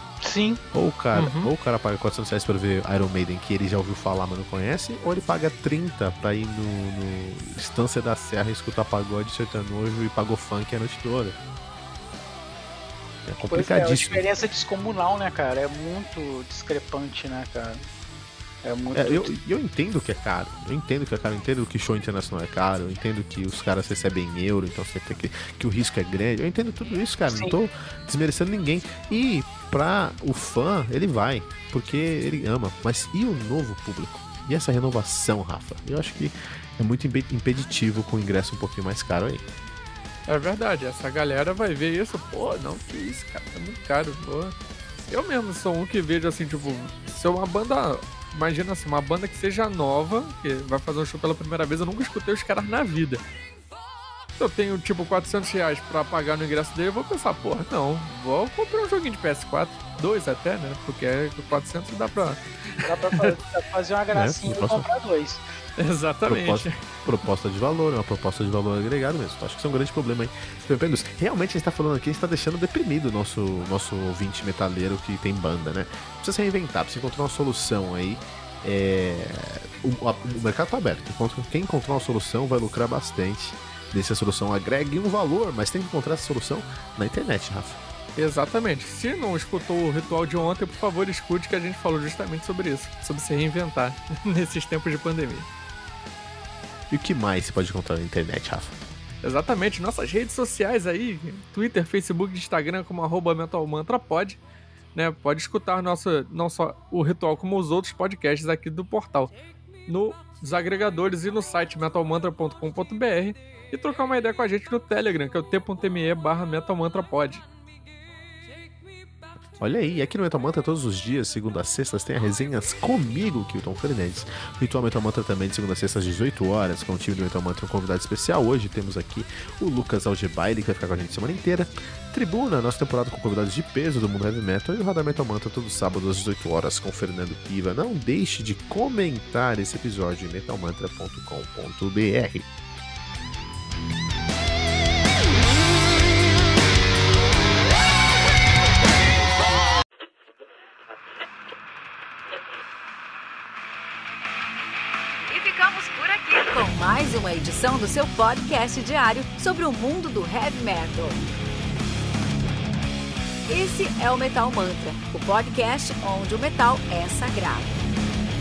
Sim. Ou o cara, uhum. ou o cara paga 400 reais pra ver Iron Maiden, que ele já ouviu falar, mas não conhece, ou ele paga 30 pra ir no, no Estância da Serra escutar pagode sertanojo e pagou funk a noite toda. É complicadíssimo. Pois é, a diferença descomunal, né, cara? É muito discrepante, né, cara? É muito. É, eu, eu entendo que é caro. Eu entendo que é caro. Eu entendo que show internacional é caro. Eu entendo que os caras recebem em euro, então você tem que, que o risco é grande. Eu entendo tudo isso, cara. Sim. Não tô desmerecendo ninguém. E pra o fã, ele vai. Porque ele ama. Mas e o novo público? E essa renovação, Rafa? Eu acho que é muito impeditivo com o ingresso um pouquinho mais caro aí. É verdade, essa galera vai ver isso, pô, não, que isso, cara, é muito caro, pô. Eu mesmo sou um que vejo assim, tipo, se uma banda imagina assim, uma banda que seja nova, que vai fazer um show pela primeira vez, eu nunca escutei os caras na vida. Se eu tenho, tipo, 400 reais pra pagar no ingresso dele, eu vou pensar, porra, não, vou comprar um joguinho de PS4, dois até, né? Porque 400 dá pra... Dá pra fazer uma gracinha é, e comprar dois. Exatamente. Proposta, proposta, de valor, é uma proposta de valor agregado mesmo. Acho que isso é um grande problema aí. Realmente a gente tá falando aqui, a gente tá deixando deprimido o nosso, nosso ouvinte metaleiro que tem banda, né? Precisa se reinventar, precisa encontrar uma solução aí. É... O, a, o, mercado tá aberto. Quem encontrar uma solução vai lucrar bastante. Desde a solução agregue um valor, mas tem que encontrar essa solução na internet, Rafa. Exatamente. Se não escutou o ritual de ontem, por favor, escute que a gente falou justamente sobre isso, sobre se reinventar nesses tempos de pandemia. E o que mais você pode encontrar na internet, Rafa? Exatamente, nossas redes sociais aí, Twitter, Facebook, Instagram, como arroba mentalmantrapod, né? Pode escutar nosso, não só o ritual, como os outros podcasts aqui do portal. Nos agregadores e no site metalmantra.com.br e trocar uma ideia com a gente no Telegram, que é o t.me barra metalmantrapod. Olha aí, aqui no Metal Mantra todos os dias, segunda a sextas, tem resenhas comigo, Kilton Fernandes. Ritual Metal Mantra também de segunda a sexta às 18 horas, com o time do Metal Mantra, um convidado especial. Hoje temos aqui o Lucas Algebaile, que vai ficar com a gente a semana inteira. Tribuna, nossa temporada com convidados de peso do mundo heavy metal. E o Radar Metal Mantra todo sábado às 18 horas com Fernando Piva. Não deixe de comentar esse episódio em metalmantra.com.br. uma edição do seu podcast diário sobre o mundo do heavy metal. Esse é o Metal Mantra, o podcast onde o metal é sagrado.